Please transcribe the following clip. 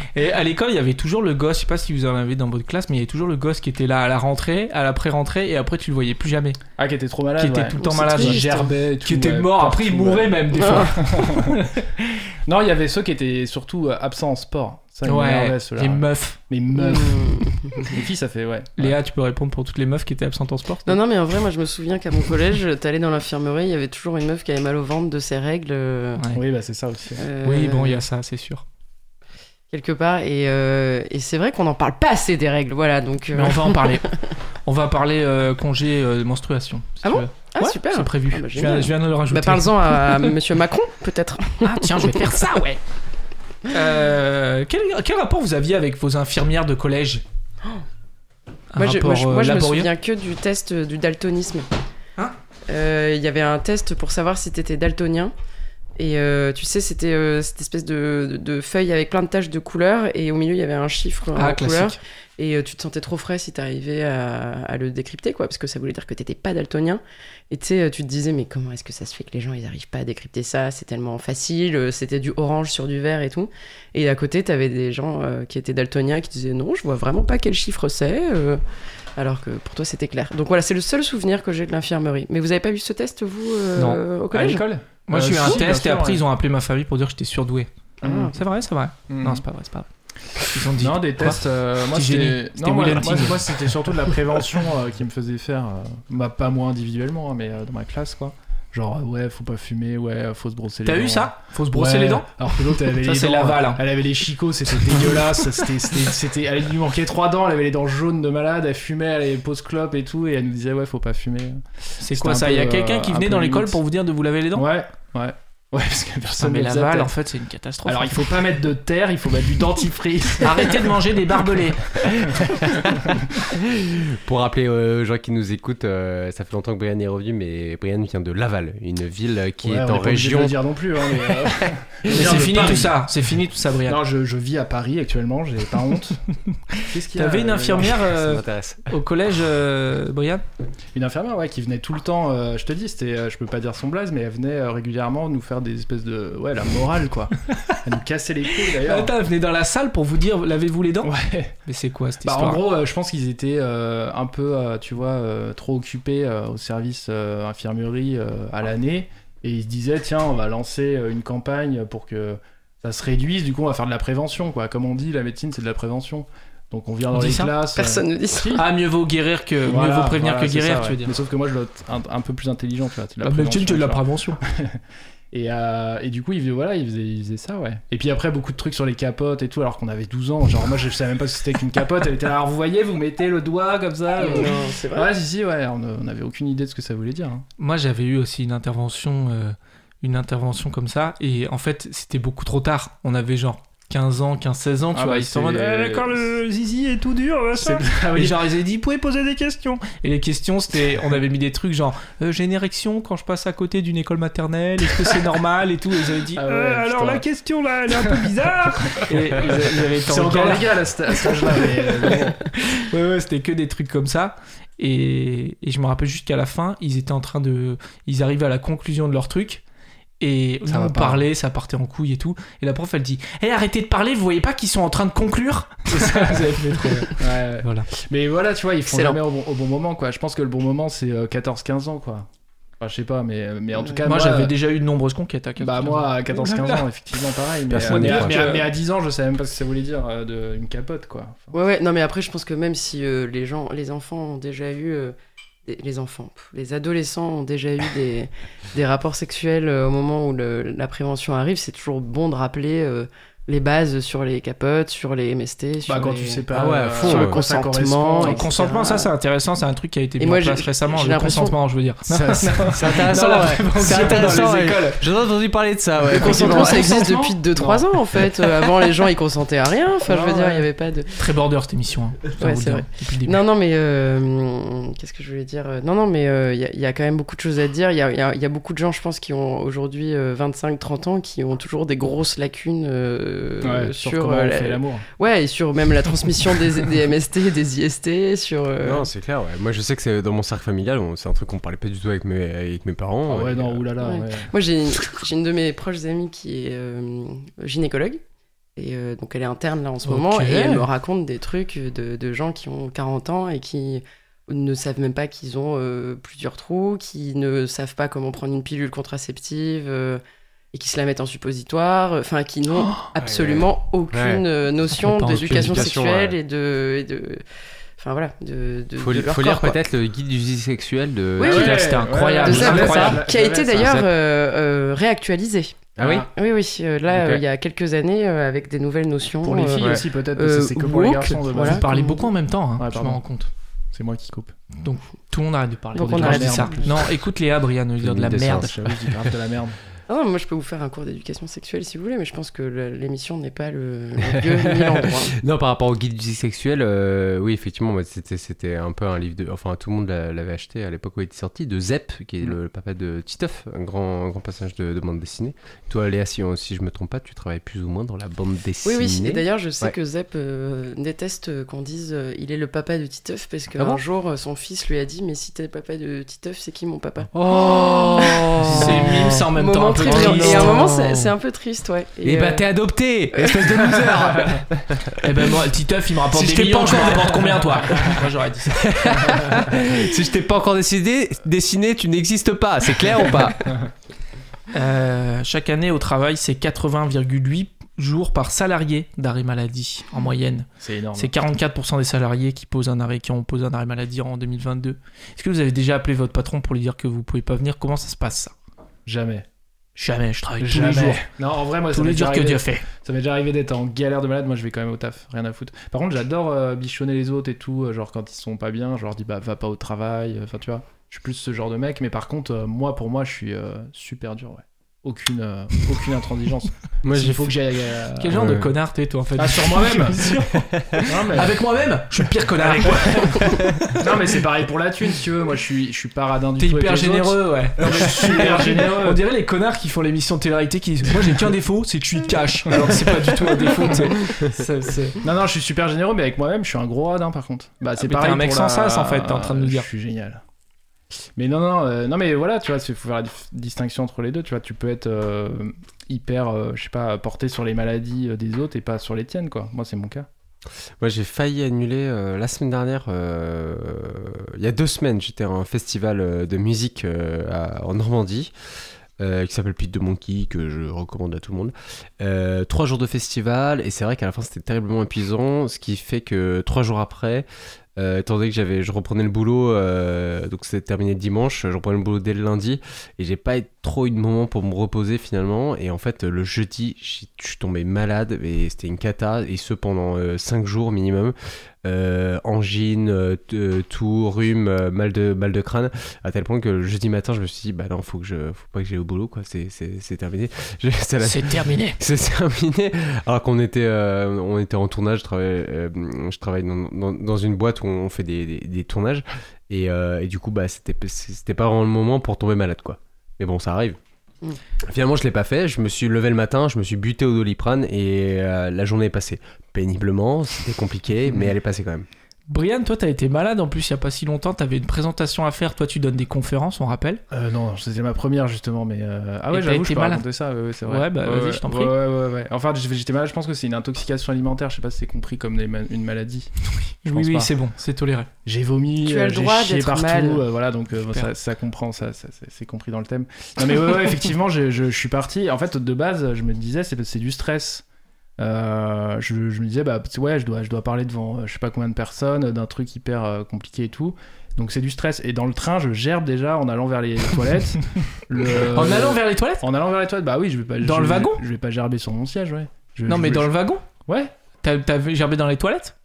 Et à l'école, il y avait toujours le gosse, je sais pas si vous en avez dans votre classe, mais il y avait toujours le gosse qui était là à la rentrée, à la pré-rentrée, et après tu le voyais plus jamais. Ah, qui était trop malade. qui était ouais. tout le temps C'est malade. Ils triste. gerbaient et tout, Qui était ouais, mort, après il partout, ouais. mourait même des fois. Non, il y avait ceux qui étaient surtout euh, absents en sport. Ça, ils ouais, m'énervaient, ceux-là. les meufs. Mais Euh, meufs. les filles, ça fait, ouais. Léa, tu peux répondre pour toutes les meufs qui étaient absentes en sport Non, non, mais en vrai, moi, je me souviens qu'à mon collège, t'allais dans l'infirmerie, il y avait toujours une meuf qui avait mal au ventre de ses règles. euh, Ouais. Oui, bah c'est ça aussi. Oui, euh, bon, il y a ça, c'est sûr. Quelque part. Et, euh, et c'est vrai qu'on n'en parle pas assez des règles, voilà. Donc, euh, Mais on va en parler. on va parler euh, congé euh, menstruation. si Ah tu bon veux. Ah, Ouais, super. C'est prévu. Ah, bah, je, viens, génial. je viens de le rajouter. bah, parle-en à monsieur Macron, peut-être. Ah, tiens, je vais faire ça, ouais. Euh, quel, quel rapport vous aviez avec vos infirmières de collège Un Moi, je, moi, je- rapport, euh, moi, je me laborieux souviens que du test euh, du daltonisme. Hein Euh, Il y avait un test pour savoir si t'étais daltonien. Et euh, tu sais, c'était euh, cette espèce de, de- de feuille avec plein de taches de couleurs. Et au milieu, il y avait un chiffre Ah, en couleur. classique. Et euh, tu te sentais trop frais si t'arrivais à, à le décrypter, quoi, parce que ça voulait dire que t'étais pas daltonien. Et tu sais, euh, tu te disais, mais comment est-ce que ça se fait que les gens, ils arrivent pas à décrypter ça C'est tellement facile, euh, c'était du orange sur du vert et tout. Et à côté, t'avais des gens euh, qui étaient daltoniens qui disaient, non, je vois vraiment pas quel chiffre c'est, euh, alors que pour toi, c'était clair. Donc voilà, c'est le seul souvenir que j'ai de l'infirmerie. Mais vous avez pas vu ce test, vous, euh, au À collège l'école Moi, Euh, j'ai eu un si, bien test et sûr, après, ouais. ils ont appelé ma famille pour dire que j'étais surdoué. Ah. Mmh. C'est vrai, c'est vrai. Mmh. Non, c'est pas vrai, c'est pas vrai. Ils ont dit. Non, des Quoi tests. euh, moi, Petit génie. c'était. C'était Non, moi, William moi- Ting. moi, c'était surtout de la prévention euh, qui me faisait faire. euh, bah, pas moi individuellement, hein, mais euh, dans ma classe, quoi. Genre, euh, ouais, faut pas fumer, ouais, faut se brosser les T'as dents. eu ça Faut se brosser Ouais. les dents Alors que l'autre, elle avait Ça, les c'est dents, euh, Laval, hein. Elle avait les chicots, c'était dégueulasse. c'était, c'était, c'était- elle lui manquait trois dents, elle avait les dents jaunes de malade, elle fumait, elle avait pause clope et tout, et elle nous disait, ouais, faut pas fumer. C'est quoi un ça Il y a peu, quelqu'un euh, qui un venait peu dans l'école limite. pour vous dire de vous laver les dents Ouais, ouais. Ouais, parce que Putain, personne Ah, mais ne les Laval, appelle. en fait, c'est une catastrophe. Alors, il faut pas mettre de terre, il faut mettre du dentifrice. Arrêtez de manger des barbelés. Pour rappeler euh, aux gens qui nous écoutent, euh, ça fait longtemps que Brian est revenu, mais Brian vient de Laval, une ville euh, qui Ouais, on est pas en obligé de région. le dire non plus. hein, mais, euh, Mais je viens c'est de fini tout Paris. ça. C'est fini tout ça, Brian. Non, je, je vis à Paris actuellement, j'ai pas honte. Qu'est-ce qu'il y a, T'avais une euh, infirmière Ça euh, m'intéresse. au collège, euh, Brian Une infirmière, ouais, qui venait tout le temps, euh, je te dis, c'était, euh, je peux pas dire son blaze, mais elle venait euh, régulièrement nous faire des espèces de. Ouais, la morale, quoi. elle nous cassait les couilles, d'ailleurs. Attends, elle venait dans la salle pour vous dire lavez-vous les dents Ouais. Mais c'est quoi cette Bah, histoire en gros, euh, je pense qu'ils étaient euh, un peu, euh, tu vois, euh, trop occupés euh, au service euh, infirmerie euh, à l'année. Et ils se disaient, tiens, on va lancer euh, une campagne pour que ça se réduise. Du coup, on va faire de la prévention, quoi. Comme on dit, la médecine, c'est de la prévention. Donc, on vient On dans dit les ça classes. euh, Personne ne dit ça. si. Ah, mieux vaut guérir que Voilà, mieux vaut prévenir voilà, que c'est guérir, ça, tu ouais. veux dire. Mais sauf que moi, je dois être un, un peu plus intelligent, tu vois. c'est de la La médecine, prévention, c'est de la tu vois. prévention. Et, euh, et du coup, il faisait, voilà, il faisait, il faisait ça, ouais. Et puis après, beaucoup de trucs sur les capotes et tout, alors qu'on avait 12 ans. Genre, moi, je savais même pas ce que c'était qu'une capote. Elle était là, alors vous voyez, vous mettez le doigt comme ça. euh. Ah, Non, c'est vrai. Ouais, si, si, ouais, on euh, on avait aucune idée de ce que ça voulait dire. hein. Moi, j'avais eu aussi une intervention, euh, une intervention comme ça, et en fait, c'était beaucoup trop tard. On avait genre 15 ans, 15-16 ans, tu Ah vois, bah, ils sont en c'est- mode, Eh, d'accord, le zizi est tout dur, C'est- machin. Ah Et oui, genre, ils avaient dit, vous pouvez poser des questions. Et les questions, c'était, on avait mis des trucs genre, euh, j'ai une érection quand je passe à côté d'une école maternelle, est-ce que c'est normal et tout. Et ils avaient dit, Ah ouais, Euh, alors putain. la question là, elle est un peu bizarre. et ils avaient- ils avaient été c'est en encore galère. légal à ce à cet âge-là. mais, euh, bon. Ouais, ouais, c'était que des trucs comme ça. Et, et je me rappelle juste qu'à la fin, ils étaient en train de. Ils arrivaient à la conclusion de leur truc. Et Ça va on pas. parlait, ça partait en couille et tout. Et la prof, elle dit Hé, arrêtez de parler, vous voyez pas qu'ils sont en train de conclure C'est ça, vous avez fait trop. Ouais, ouais. Voilà. Mais voilà, tu vois, ils font Excellent. jamais au bon, au bon moment, quoi. Je pense que le bon moment, c'est euh, 14-15 ans, quoi. Enfin, je sais pas, mais, mais en tout cas, moi, moi, j'avais euh, déjà eu de nombreuses conquêtes hein, à 15 Bah, moi, à 14-15 ans, effectivement, pareil. Mais, euh, Personne mais, n'y à, croit. mais à- mais à 10 ans, je savais même pas ce que ça voulait dire, euh, de, une capote, quoi. Enfin, Ouais, ouais, non, mais après, je pense que même si euh, les gens, les enfants ont déjà eu. euh, des- les enfants, pff, les adolescents ont déjà eu des, des rapports sexuels euh, au moment où le- la prévention arrive, c'est toujours bon de rappeler euh, les bases sur les capotes, sur les MST. Sur bah, quand les- tu sais pas. Ah ouais, euh, faut, à euh, quoi ça consentement, correspond, Le etc. consentement, ça, c'est intéressant, c'est un truc qui a été Et mis moi, en place j'ai- récemment. j'ai Le l'impression- consentement, je veux dire. Ça- ça- C'est intéressant. Non, la ouais. prévention C'est intéressant. dans les ouais. écoles. J'en ai entendu parler de ça. Ouais. Le consentement, ça existe Consentement depuis 2-3 ans en fait. Euh, avant, les gens ils consentaient à rien. Enfin, je veux Non, dire, il ouais. n'y avait pas de. Très border cette émission. hein. Je dois vous Ouais, le c'est dire, vrai. depuis le début. Non, non, mais euh, qu'est-ce que je voulais dire Non, non, mais euh, il y, a- il y a quand même beaucoup de choses à dire. Il y a, il y a- il y a beaucoup de gens, je pense, qui ont aujourd'hui 25-30 ans, qui ont toujours des grosses lacunes euh, Ouais, sur, comment euh, on la- fait l'amour. ouais, et sur même la transmission des, des MST, des IST, sur. euh, Non, c'est clair, ouais. Moi, je sais que c'est dans mon cercle familial, on- c'est un truc qu'on parlait pas du tout avec mes, avec mes parents. Ah Ouais, et, non, euh, oulala. ouais. ouais. Moi, j'ai une, j'ai une de mes proches amies qui est euh, gynécologue. Et euh, donc, elle est interne là en ce Ok. moment. Et elle me raconte des trucs de, de gens qui ont 40 ans et qui ne savent même pas qu'ils ont euh, plusieurs trous, qui ne savent pas comment prendre une pilule contraceptive euh, et qui se la mettent en suppositoire. Enfin, qui n'ont absolument aucune euh, notion Aucune d'éducation éducation, sexuelle ouais. et de. et de- Enfin, voilà. De, de, Faut, de li- leur faut corps, lire quoi. peut-être le guide du vie sexuel de. Oui, oui. Là, c'était Ouais, incroyable, Ah De ouais, ça, ouais, de ça, incroyable. qui a été j'avais ça. d'ailleurs euh, euh, réactualisé. Ah oui Oui, oui, euh, là, Ok. euh, il y a quelques années, euh, avec des nouvelles notions. Pour les euh, filles ouais. aussi, peut-être, parce que c'est que pour les woke, garçons. de base. voilà. Vous parlez comme- beaucoup en même temps, hein, Ouais, je me pardon. rends compte. C'est moi qui coupe. Tout le monde arrête de parler. Donc, Quand on je arrête. dis ça. Non, écoute Léa, Brian, nous dire de la merde. Indécence. J'avoue, je dis grave de la merde. Ah non, moi, je peux vous faire un cours d'éducation sexuelle si vous voulez, mais je pense que la- l'émission n'est pas le, le lieu ni l'endroit. Non, par rapport au guide du vie sexuel, euh, oui, effectivement, moi, c'était, c'était un peu un livre de. Enfin, tout le monde l'a- l'avait acheté à l'époque où il était sorti, de Zep, Mm. qui est le papa de Titeuf, un grand, un grand passage de, de bande dessinée. Toi, Léa, si, on- si je me trompe pas, tu travailles plus ou moins dans la bande Oui, dessinée. oui, et d'ailleurs, je sais Ouais. que Zep euh, déteste euh, qu'on dise euh, il est le papa de Titeuf, parce qu'un Ah bon jour, euh, son fils lui a dit Mais si t'es le papa de Titeuf, c'est qui mon papa Oh C'est mime, c'est en même temps Moment un peu très triste. bien. Et à un Non. moment, c'est c'est un peu triste, ouais. Et bah, euh, t'es adopté, espèce de loser Eh ben moi, le petit teuf, il me rapporte Si je des t'ai millions, pas je me encore- rapporte combien toi Moi j'aurais dit ça. Si je t'ai pas encore décidé, dessiné, tu n'existes pas, c'est clair ou pas Euh, chaque année au travail, c'est 80,8 jours par salarié d'arrêt maladie en moyenne. C'est énorme. C'est 44% des salariés qui posent un arrêt, qui ont posé un arrêt maladie en 2022. Est-ce que vous avez déjà appelé votre patron pour lui dire que vous pouvez pas venir Comment ça se passe ça Jamais. Jamais, je travaille Jamais. tous les jours. Non, en vrai, moi, ça Tous m'est les déjà jours que arrivé- Dieu fait. Ça m'est déjà arrivé d'être en galère de malade. Moi, je vais quand même au taf, rien à foutre. Par contre, j'adore euh, bichonner les autres et tout. euh, genre, quand ils sont pas bien, je leur dis, bah, va pas au travail. Euh, Enfin, tu vois, je suis plus ce genre de mec. Mais par contre, euh, moi, pour moi, je suis euh, super dur, ouais. Aucune, euh, aucune intransigeance. Moi, Il faut que j'aille. euh, Quel genre Ah, de Ouais. connard t'es toi en fait Ah, sur moi-même Non, mais- Avec moi-même Je suis le pire connard. avec moi. non, mais c'est pareil pour la thune, si tu veux. Moi, je suis, je suis pas radin du T'es tout. avec hyper les autres. généreux, ouais. Non, mais Je suis hyper On généreux. dirait les connards qui font l'émission de télé-réalité qui disent Moi j'ai qu'un défaut, c'est que je suis cash. Alors que c'est pas du tout un défaut, tu sais. Ça, c'est- Non, non, je suis super généreux, mais avec moi-même, je suis un gros radin par contre. Bah, Ah, c'est mais t'es pareil un mec pour sans la- Euh, sas, en fait, t'es en train de nous dire. Je suis génial. Mais non, non, euh, non, mais voilà, tu vois, il faut faire la dif- distinction entre les deux. Tu vois, tu peux être euh, hyper, euh, je sais pas, porté sur les maladies euh, des autres et pas sur les tiennes, quoi. Moi, c'est mon cas. Moi, j'ai failli annuler euh, la semaine dernière. euh, il y a deux semaines, j'étais à un festival euh, de musique euh, à- en Normandie. euh, qui s'appelle Pete de Monkey, que je recommande à tout le monde. Euh, trois jours de festival, et c'est vrai qu'à la fin c'était terriblement épuisant, ce qui fait que trois jours après, Euh, étant donné que j'avais, je reprenais le boulot, euh, donc c'est terminé dimanche, je reprenais le boulot dès le lundi, et j'ai pas eu trop eu de moment pour me reposer finalement, et en fait euh, le jeudi, j'ai- je suis tombé malade, et c'était une cata, et ce pendant 5 jours minimum, euh, angine, euh, t- euh, tout, rhume, euh, mal, de, mal de crâne, à tel point que le jeudi matin, je me suis dit, bah non, faut, que je, faut pas que j'aille au boulot, quoi, c'est, c'est, c'est terminé. Je- c'est la- C'est terminé. c'est terminé. Alors qu'on était, euh, on était en tournage, je travaillais, euh, je travaille dans, dans- dans une boîte où on fait des, des- des tournages. Et, euh, et du coup, bah, c'était c'était pas vraiment le moment pour tomber malade, quoi. Mais bon, ça arrive. Mm. Finalement, je l'ai pas fait. Je me suis levé le matin, je me suis buté au doliprane et euh, la journée est passée. Péniblement, c'était compliqué, mais elle est passée quand même. Brian, toi, t'as été malade en plus il y a pas si longtemps. T'avais une présentation à faire. Toi, tu donnes des conférences, on rappelle. Euh, non, c'était ma première justement, mais euh, ah Et ouais, t'as j'avoue, été je peux malade. raconter ça, ouais, ouais, c'est vrai. Ouais, bah, vas-y, je t'en prie. Ouais, ouais, ouais, ouais. Enfin, j'ai- j'étais malade. Je pense que c'est une intoxication alimentaire. Je sais pas si c'est compris comme des ma- une maladie. Je oui, pense oui, pas. c'est bon, c'est toléré. J'ai vomi, Tu as euh, le j'ai droit chié d'être partout, mal. euh, voilà, donc euh, Super. ça, ça comprend, ça, ça- ça- c'est compris dans le thème. Non mais ouais, ouais, effectivement, je, je- je suis parti. En fait, de base, je me disais, c'est c'est du stress. Euh, je, je me disais, bah ouais, je dois, je dois parler devant euh, je sais pas combien de personnes, euh, d'un truc hyper euh, compliqué et tout. Donc c'est du stress. Et dans le train, je gerbe déjà en allant vers les toilettes. Le- En allant vers les toilettes en allant vers les toilettes, bah oui, je vais pas. Dans je- le wagon Je vais pas gerber sur mon siège, ouais. Je- Non, je- mais dans je- le wagon Ouais. T'as t'as gerbé dans les toilettes